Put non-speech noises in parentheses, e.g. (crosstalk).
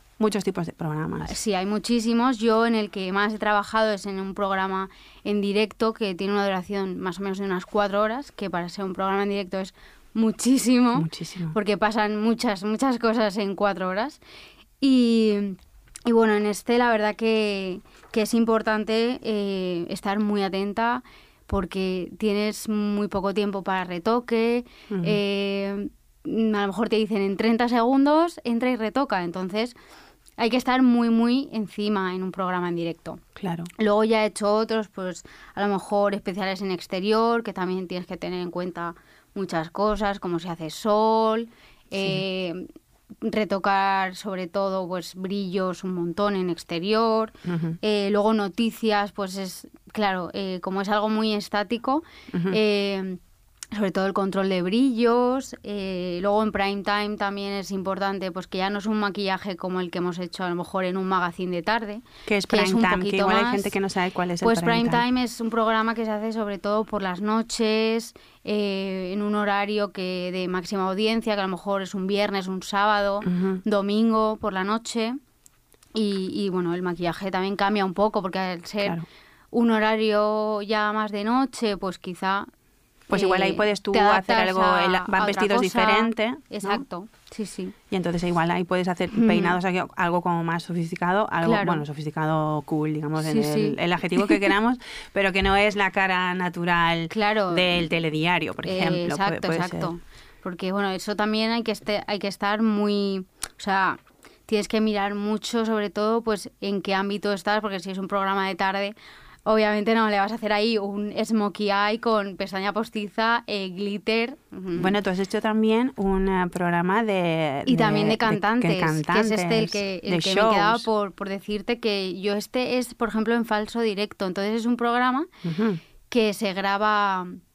muchos tipos de programas. Sí, hay muchísimos. Yo en el que más he trabajado es en un programa en directo que tiene una duración más o menos de unas cuatro horas, que para ser un programa en directo es muchísimo. Muchísimo. Porque pasan muchas, muchas cosas en cuatro horas. Y, y bueno, en este la verdad que, que es importante eh, estar muy atenta porque tienes muy poco tiempo para retoque. Eh, a lo mejor te dicen en 30 segundos, entra y retoca. Entonces, hay que estar muy, muy encima en un programa en directo. Claro. Luego ya he hecho otros, pues a lo mejor especiales en exterior, que también tienes que tener en cuenta muchas cosas, como se hace sol, eh, retocar sobre todo pues brillos un montón en exterior. Eh, luego noticias, pues es, claro, eh, como es algo muy estático, sobre todo el control de brillos. Eh, luego en prime time también es importante, pues que ya no es un maquillaje como el que hemos hecho a lo mejor en un magazine de tarde. Que es prime time, que igual hay gente que no sabe cuál es pues el prime, prime time. es un programa que se hace sobre todo por las noches, eh, en un horario que de máxima audiencia, que a lo mejor es un viernes, un sábado, domingo por la noche. Y, y, bueno, el maquillaje también cambia un poco porque al ser un horario ya más de noche, pues quizá pues igual ahí puedes tú hacer algo, van vestidos diferentes. Exacto, sí, sí. Y entonces igual ahí puedes hacer peinados, algo como más sofisticado, algo, bueno, sofisticado cool, digamos, en el, adjetivo que (laughs) queramos, pero que no es la cara natural del telediario, por ejemplo. exacto, exacto. Porque, bueno, eso también hay que, este, hay que estar muy... O sea, tienes que mirar mucho, sobre todo, pues en qué ámbito estás, porque si es un programa de tarde, obviamente no le vas a hacer ahí un smokey eye con pestaña postiza, eh, glitter. Bueno, tú has hecho también un eh, programa de... Y también de cantantes, que es este el que, el que me quedaba por, por, decirte que yo este es, por ejemplo, en falso directo. Entonces es un programa que se graba